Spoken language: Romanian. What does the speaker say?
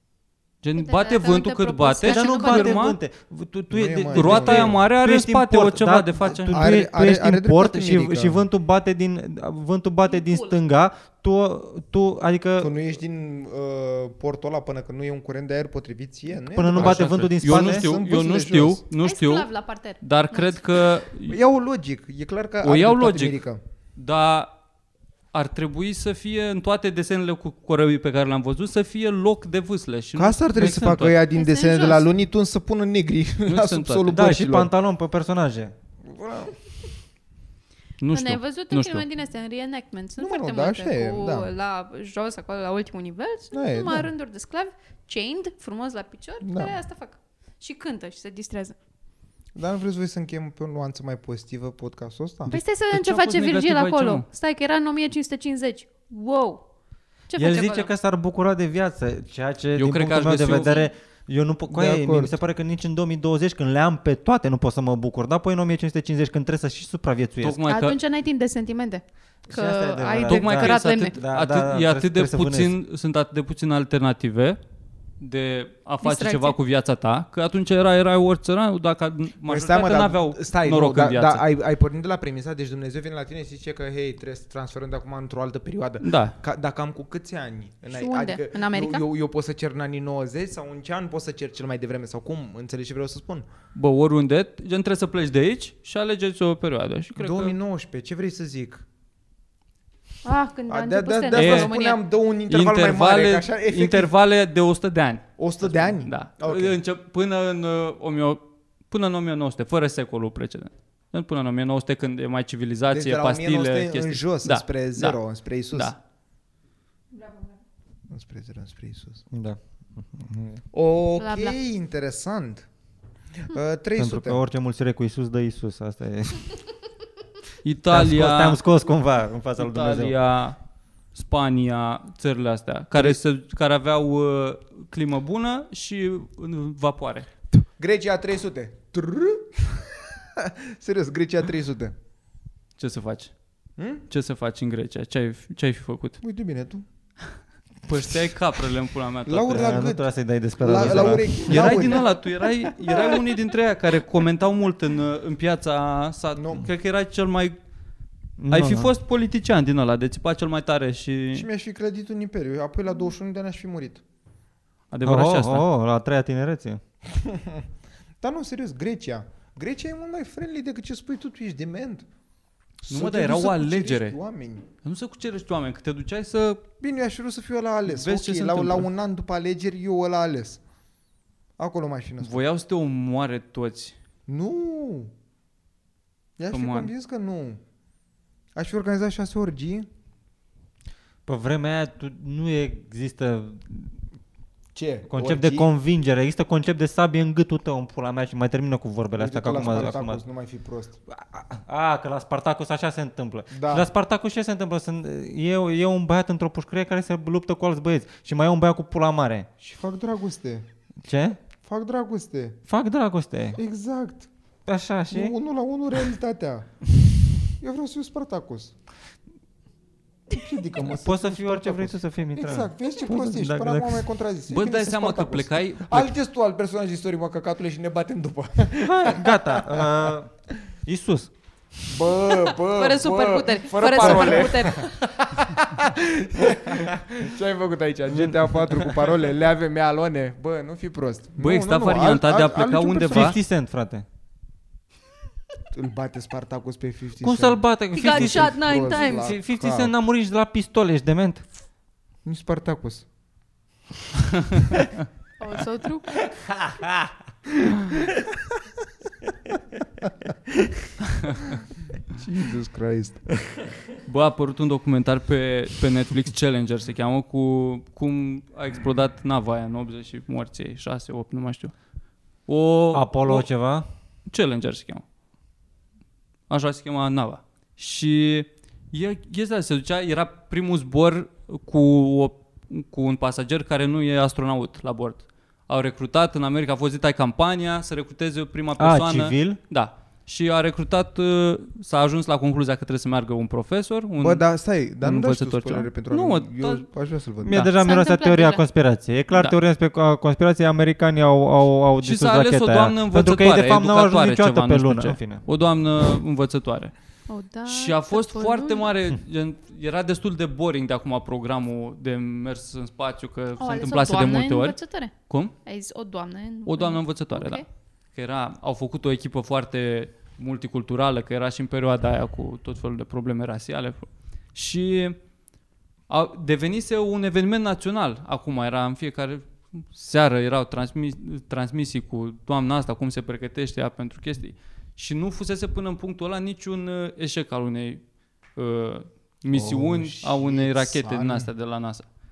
Gen, Uite, bate dar asta vântul nu te cât propus, bate, dar Dar și nu nu bate cârma. vânte. Tu, tu, Nu e e, de- mă, tu- Roata tu- aia mare are tu ești în spate port, o ceva da? de face. Tu, tu, Are- e- tu are- ești are în dreptate port și, Mirica. și vântul bate din vântul bate din stânga, tu, tu adică Tu nu ești din uh, portul ăla până când nu e un curent de aer potrivit ție, nu e? Până nu bate Așa vântul din cred. Eu nu spate? știu, Sunt eu nu vâsle știu, jos. nu știu, Da, Ai sclav la parter. dar cred că, Păi Iau logic, e clar că O are iau dreptate logic. Mirica. dar ar trebui să fie în toate desenele cu corăbii pe care le-am văzut, să fie loc de vâsle. Și Ca asta ar trebui să facă ea din Este în desene de jos. la Looney Tunes să pună negri Nu la sunt subsolul da, și bărcilor. pantalon pe personaje. Nu Când știu, ai văzut nu în știu. filme din astea, în reenactment, sunt Nu, mă, foarte nu, da, multe așa e, cu da. la jos, acolo, la ultimul nivel, sunt Da, e, numai da. rânduri de sclavi, chained, frumos la picior, Da. care asta fac. Și cântă și se distrează. Dar nu vreți voi să încheiem pe o nuanță mai pozitivă podcastul ăsta? Păi Deci, stai să de vedem ce ce a fost face Virgil negativ aici, acolo. mă? Stai că era în 1550. Wow! Ce El face zice acolo? că s-ar bucura de viață, ceea ce eu din cred că punctul aș meu de găsi o- vedere eu nu pot, De cu aia e, acord. mi se pare că nici în 2020 când le am pe toate nu pot să mă bucur, dar apoi în 1550 când trebuie să și supraviețuiesc. Tocmai că Atunci n-ai timp de sentimente. Că asta e adevărat, ai da. de Tocmai că cărat este lemne. atât, Da, da, atât, da, da, da, e trebuie- atât de trebuie să puțin, sunt atât de puțin alternative de a face Distracție. ceva cu viața ta, că atunci era, era orițăranul, dacă majoritatea n-aveau Păi stai, noroc nu, în da, viață. da, ai, ai pornit de la premisa, deci Dumnezeu vine la tine și zice că, hei, trebuie să transferăm de acum într-o altă perioadă. Da. Ca, dacă am cu câți ani? În Și unde? În America? Eu, eu, eu pot să cer în anii 90 sau în ce an pot să cer cel mai devreme sau cum? Înțelegi ce vreau să spun? Bă, oriunde, gen trebuie să pleci de aici și alegeți o perioadă. Și cred 2019, ce vrei să zic? Ah, când a A, da, de, început de, de stand-up E- asta în România. spuneam, dă un că interval mai mare, că așa, efectiv, intervale de 100 de ani. 100 de ani? Da. Ok. Okay. Încep, până, în, uh, 1000 pând în 1900, fără secolul precedent. Gen Până în 1900, când e mai civilizație, Deci de la pastile, 1900 chestii. în jos, da, spre 0, da. spre Isus. Da, da. Spre 0, spre Isus. Da. Ok, Bla, Hm. bla. interesant. Uh, Pentru că 300. orice mulțire cu Isus dă Isus, asta e. Te-am scos, te-am Italia, scos cumva în fața lui Dumnezeu. Italia, Spania, țările astea, care, Deci- se, care aveau uh, climă bună și uh, vapoare. Grecia 300. Trrr. Serios, Grecia 300. Ce să faci? Hmm? Ce să faci în Grecia? Ce ai, ce ai fi făcut? Uite bine tu. Pășteai caprele în pula mea. toate. La urla Da, nu gât. trebuie să-i dai despre La, la urechi. la Erai urechi. din ăla, tu erai, erai unii dintre ei care comentau mult în, uh, în piața sa. Nu. Cred că erai cel mai... ai fi fost politician din ăla, de țipa cel mai tare și... Și mi-aș fi clădit un imperiu. Apoi la 21 de ani aș fi murit. Adevărat oh, și asta. Oh, oh, la a treia tinerețe. Dar nu, serios, Grecia. Grecia e mult mai friendly decât ce spui tu, tu ești dement. Nu, Să mă, te dar era duci să o alegere. cucerești Oameni. Nu se cucerești oameni, că te duceai să... Bine, eu aș vrea să fiu la ales. Vezi ce ok, se la, la întâmplă. un an după alegeri, eu ăla ales. Acolo m-aș fi născut. Voiau să te omoare toți. Nu! I-aș fi Come on. convins că nu. Aș fi organizat șase orgii. Pe vremea aia tu, nu există Ce? concept de convingere, există concept de sabie în gâtul tău, în pula mea, și mai termină cu vorbele astea, că acum... acum Nu mai fi prost. a, că la Spartacus așa se întâmplă. Da. Da. Și la Spartacus ce se întâmplă? Sunt, e, e un băiat într-o pușcărie care se luptă cu alți băieți și mai e un băiat cu pula mare. Și fac dragoste. Ce? Fac dragoste. Fac dragoste. Exact. Așa Și? și... Unul la unul realitatea. Eu vreau să fiu Spartacus. Împiedică-mă să Poți să fiu fii orice vrei Spartacus. tu să fii, Mitran. Exact, vezi ce prostie ești, Dacă- până acum dacă- mai contrazis. E Bă, bine dai să seama că Spartacus. plecai... Algeți tu al personaj istoric, mă, căcatule, și ne batem după. Hai, gata. Uh, Isus. Bă, bă, Fără bă, superputeri, fără, fără parole. superputeri. Ce ai făcut aici? GTA 4 cu parole, le avem alone. Bă, nu fi prost. Bă, nu, exista nu, nu, varianta al- de a al- pleca alege un undeva. personaj. 50 Cent, frate. Îl bate Spartacus pe 50 Cum să-l bată? He got 50 Cent, shot nine Grozav. times. 50 Cent n-a murit și de la pistole, ești dement? Nu Spartacus. Oh, Also true. Jesus Christ. Bă, a apărut un documentar pe, pe Netflix, Challenger se cheamă, cu cum a explodat nava aia în 80 și morții ei, 6, 8, nu mai știu. O, Apollo o, ceva? Challenger se cheamă. Așa se chema nava. Și el, chestia se ducea, era primul zbor cu, o, cu un pasager care nu e astronaut la bord. Au recrutat, în America a fost zita campania să recruteze prima persoană. A, civil? Da. Și a recrutat, uh, s-a ajuns la concluzia că trebuie să meargă un profesor, un... da, Bă, dar stai, dar un nu dai și tu învățător spoilere ceva. pentru Nu, oameni. Eu dar- aș vrea să-l văd. Mie Da. deja S-a mi-a întâmplat teoria deja. conspirației. E clar, Da. teoria spe- a conspirației americanii au, au, au Și distrus s-a ales o racheta aia. doamnă învățătoare, Pentru că ei, de fapt, n-au ajuns educatoare, niciodată ceva, nu pe știu lună. ce. În fine. O doamnă învățătoare. Oh, da, Și a fost pe foarte lună. mare, gen, era destul de boring de acum programul de mers în spațiu, că Au se ales o întâmplase de doamnă multe ori. Învățătoare. Cum? Ai zis o doamnă? O doamnă învățătoare, Ok. da. Că era, au făcut o echipă foarte multiculturală, că era și în perioada aia cu tot felul de probleme rasiale. Și a devenise un eveniment național. Acum era în fiecare seară erau transmis, transmisii cu doamna asta, cum se pregătește ea pentru chestii. Și nu fusese până în punctul ăla niciun uh, eșec al unei uh, misiuni, Oh, a unei shit, rachete son. din astea de la NASA.